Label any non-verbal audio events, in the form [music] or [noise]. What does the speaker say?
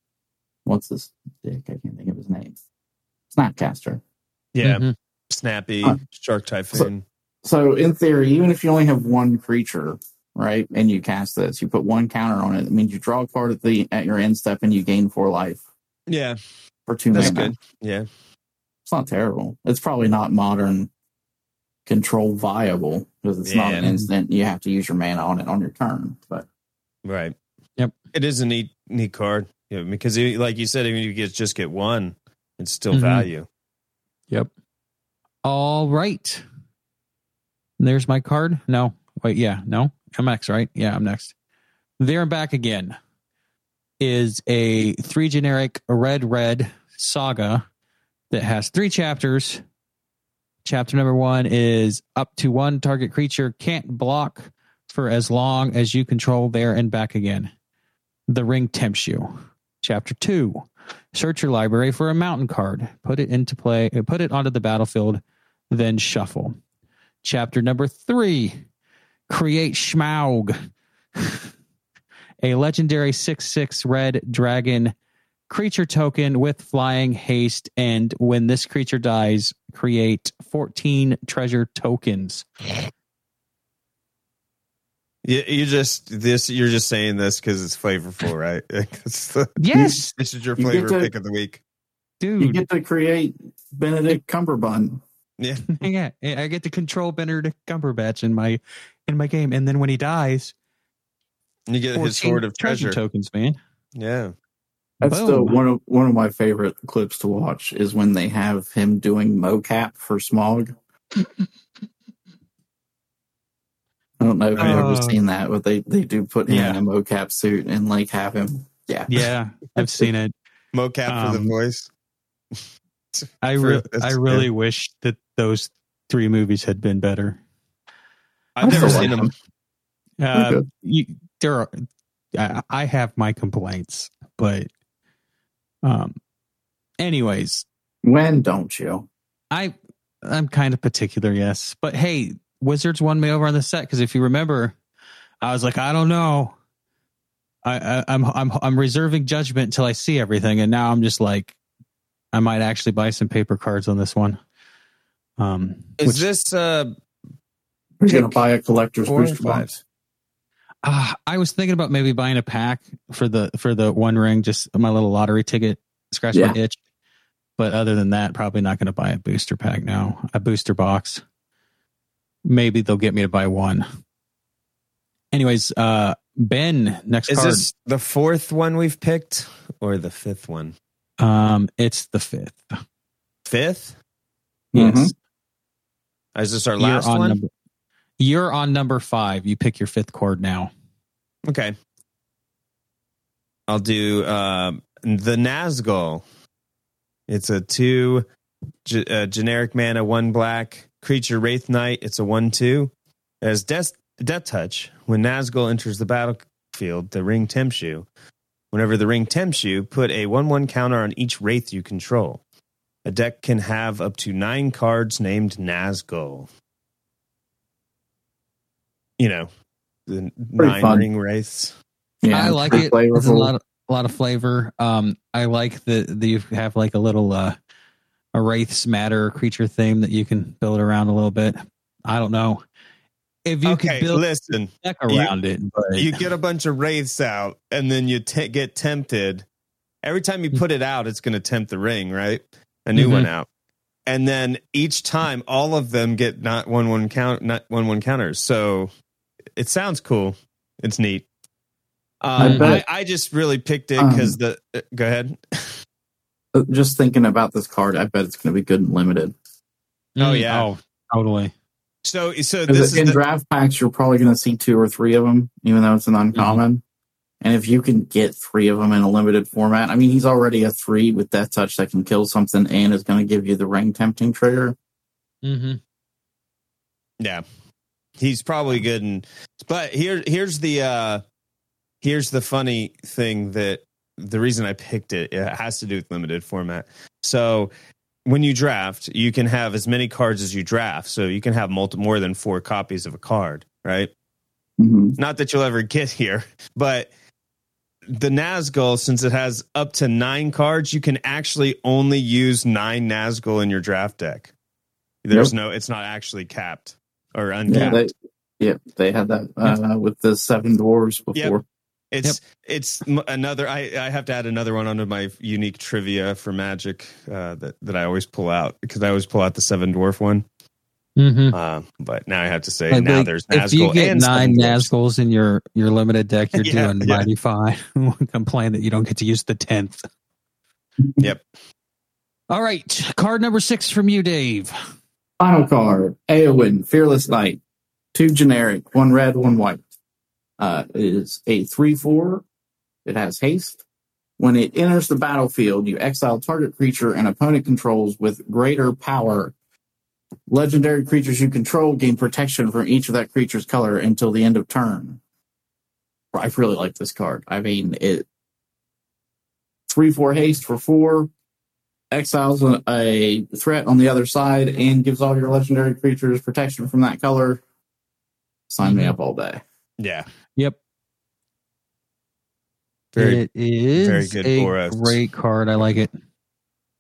what's this dick? I can't think of his name. Snapcaster. Yeah, Mhm. snappy Huh. shark typhoon. So in theory, even if you only have one creature, right, and you cast this, you put one counter on it. It means you draw a card at the at your end step and you gain four life yeah, for two that's mana. good. Yeah, It's not terrible. It's probably not modern control viable because it's not an instant. You have to use your mana on it on your turn. But right. Yep. It is a neat neat card. Yeah, because you- like you said, even if you get, just get one, it's still Mhm. value. Yep. All right. There's my card. No. Wait, yeah. No. I'm next, right? Yeah, I'm next. There and back again is a three generic red red saga that has three chapters. Chapter number one is up to one target creature can't block for as long as you control there and back again. The ring tempts you. Chapter two search your library for a mountain card, put it into play, put it onto the battlefield, then shuffle. Chapter number three create Schmaug, a legendary 6 6 red dragon creature token with flying haste. And when this creature dies, create 14 treasure tokens. You, you just this you're just saying this because it's flavorful, right? [laughs] It's the- Yes, this is your You flavor to- pick of the week. Dude. You get to create Benedict Cumberbund. Yeah, [laughs] yeah, I get to control Benedict Cumberbatch in my in my game, and then when he dies, you get his 14 sword of treasure. tokens, man. Yeah, That's still Boom. one of one of my favorite clips to watch is when they have him doing mocap for Smaug. [laughs] I don't know if you've ever Oh. seen that, but they, they do put him Yeah. in a mocap suit and like have him. Yeah. Yeah, I've seen it. [laughs] mocap for the Um, voice. I [laughs] re- I good. really wish that those three movies had been better. I've never seen like him. Uh, you, there are, I, I have my complaints, but um, anyways, When don't you? I I'm kind of particular, yes, but hey, Wizards won me over on the set because if you remember, I was like, I don't know. I, I I'm I'm I'm reserving judgment until I see everything, and now I'm just like, I might actually buy some paper cards on this one. Um, Is which- this uh You're going to buy a collector's booster box. Uh, I was thinking about maybe buying a pack for the for the one ring, just my little lottery ticket, scratch my itch. But other than that, probably not going to buy a booster pack now, a booster box. Maybe they'll get me to buy one. Anyways, uh, Ben, next is card. this the fourth one we've picked or the fifth one? Um, it's the fifth. Fifth? Yes, Is this our you're last on one? number. You're on number five. You pick your fifth card now. Okay. I'll do um, the Nazgul. It's a two ge- uh, generic mana, one black creature, Wraith Knight. It's a one two. As death, death touch. When Nazgul enters the battlefield, the ring tempts you. Whenever the ring tempts you, put a one one counter on each Wraith you control. A deck can have up to nine cards named Nazgul. You know, the nine fun. ring wraiths. Yeah, I like pretty it. There's a lot of a lot of flavor. Um, I like that that you have like a little uh, a wraiths matter creature theme that you can build around a little bit. I don't know if you okay, could build listen. a deck you- around it, but You get a bunch of wraiths out, and then you t- get tempted. Every time you put it out, it's going to tempt the ring, right? A new Mhm. one out, and then each time, all of them get not one one count, not one one counters. So it sounds cool. It's neat. I Um, I, bet- I, just really picked it Um, because the. uh, go ahead. Uh, Just thinking about this card, I bet it's going to be good and limited. Oh, yeah. oh totally. So so 'Cause this is in the, draft packs, you're probably going to see two or three of them, even though it's an uncommon. And if you can get three of them in a limited format, I mean, he's already a three with Death Touch that can kill something and is going to give you the ring tempting trigger. Mm-hmm. Yeah. He's probably good and but here here's the uh here's the funny thing that the reason I picked it, it has to do with limited format. So when you draft, you can have as many cards as you draft. So you can have multi- more than four copies of a card, right? Mm-hmm. Not that you'll ever get here, but the Nazgul, since it has up to nine cards, you can actually only use nine Nazgul in your draft deck. There's no, it's not actually capped or Yeah, uncapped. they, yeah, they had that uh, with the seven dwarves before. It's it's another. I, I have to add another one onto my unique trivia for Magic uh, that that I always pull out because I always pull out the seven dwarf one. Mm-hmm. Uh, but now I have to say Like, now like, there's if you get and nine. Nazguls in your your limited deck, you're [laughs] Yeah, doing yeah. mighty fine. [laughs] Complain that you don't get to use the tenth. Yep. All right, card number six from you, Dave. Final card: Éowyn, Fearless Knight. Two generic, one red, one white. Uh, is a three-four. It has haste. When it enters the battlefield, you exile target creature and opponent controls with greater power. Legendary creatures you control gain protection from each of that creature's color until the end of turn. I really like this card. I mean, it three four haste for four, exiles a, threat on the other side, and gives all your legendary creatures protection from that color. Sign me Mhm. up all day. Yeah. Yep. Very it is very good a for us. great card. I like it.